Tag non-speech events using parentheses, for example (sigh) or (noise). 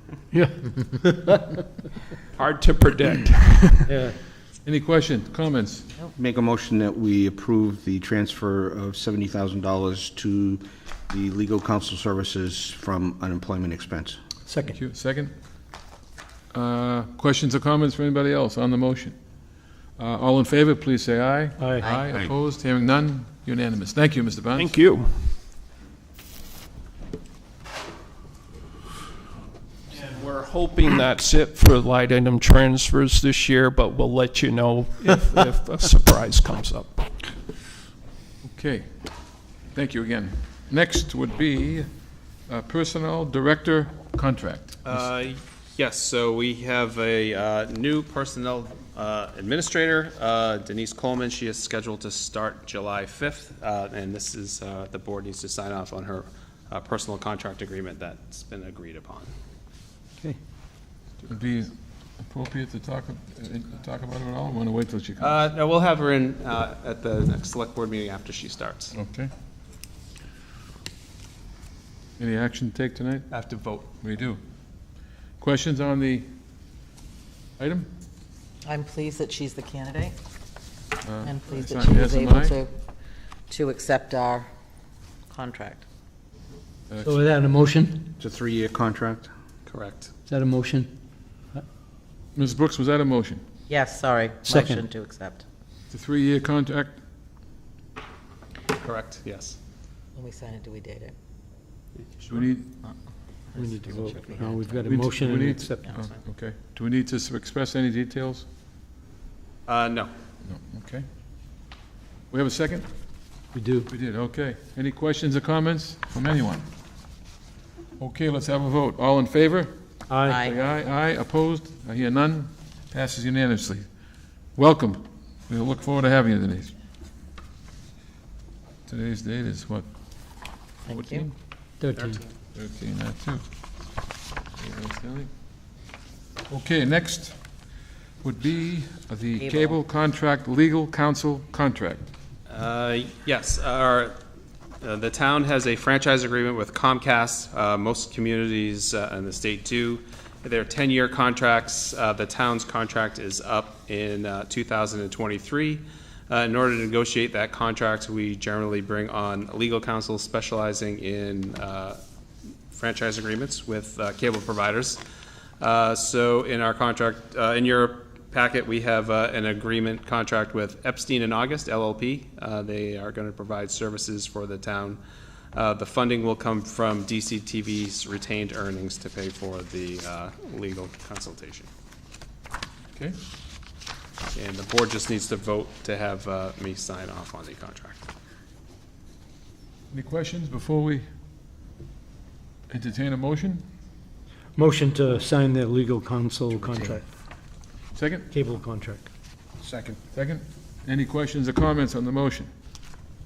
Yeah. (laughs) Hard to predict. (laughs) Yeah. Any questions, comments? Make a motion that we approve the transfer of $70,000 to the legal counsel services from unemployment expense. Thank you. Second? Uh, Questions or comments from anybody else on the motion? Uh, All in favor, please say aye. Aye. Aye, opposed, hearing none, unanimous. Thank you, Mr. Barnes. Thank you. And we're hoping that's it for light item transfers this year, but we'll let you know if, if a surprise comes up. Okay, thank you again. Next would be uh, Personnel Director Contract. Uh, Yes, so we have a uh, new personnel uh, administrator, uh, Denise Coleman. She is scheduled to start July 5th, uh, and this is, uh, the board needs to sign off on her uh, personal contract agreement that's been agreed upon. Would be appropriate to talk, uh, talk about it at all, or want to wait till she comes? Uh, No, we'll have her in uh, at the next select board meeting after she starts. Okay. Any action to take tonight? Have to vote. We do. Questions on the item? I'm pleased that she's the candidate Uh, and pleased that it's she not- was yes, am able I? to, to accept our contract. So is that a motion? It's a three-year contract. Correct. Is that a motion? Ms. Brooks, was that a motion? Yes, sorry. Second. Motion to accept. The three-year contract, Correct, yes. When we sign it, do we date it? do we need? We need to vote. Check we No, have. we've got a we- motion we and an need- acceptance. oh, Okay. Do we need to s- express any details? Uh, No. No, okay. We have a second? We do. We did, okay. Any questions or comments from anyone? Okay, let's have a vote. All in favor? Aye. Say aye, aye, opposed? I hear none. Passes unanimously. Welcome. We look forward to having you, Denise. Today's date is what, Thank 14? you. 13. 13, that too. Okay, that's done. Okay, next would be the Cable. cable contract, legal counsel contract. Uh, Yes, our, uh, the town has a franchise agreement with Comcast. Uh, Most communities uh, in the state do. They're 10-year contracts. Uh, The town's contract is up in uh, 2023. Uh, In order to negotiate that contract, we generally bring on legal counsel specializing in uh, franchise agreements with uh, cable providers. Uh, So in our contract, uh, in your packet, we have uh, an agreement contract with Epstein and August LLP. Uh, They are going to provide services for the town. Uh, The funding will come from DCTV's retained earnings to pay for the uh, legal consultation. Okay? And the board just needs to vote to have uh, me sign off on the contract. Any questions before we entertain a motion? Motion to sign the legal counsel contract, Second? cable contract. Second. Second? Any questions or comments on the motion?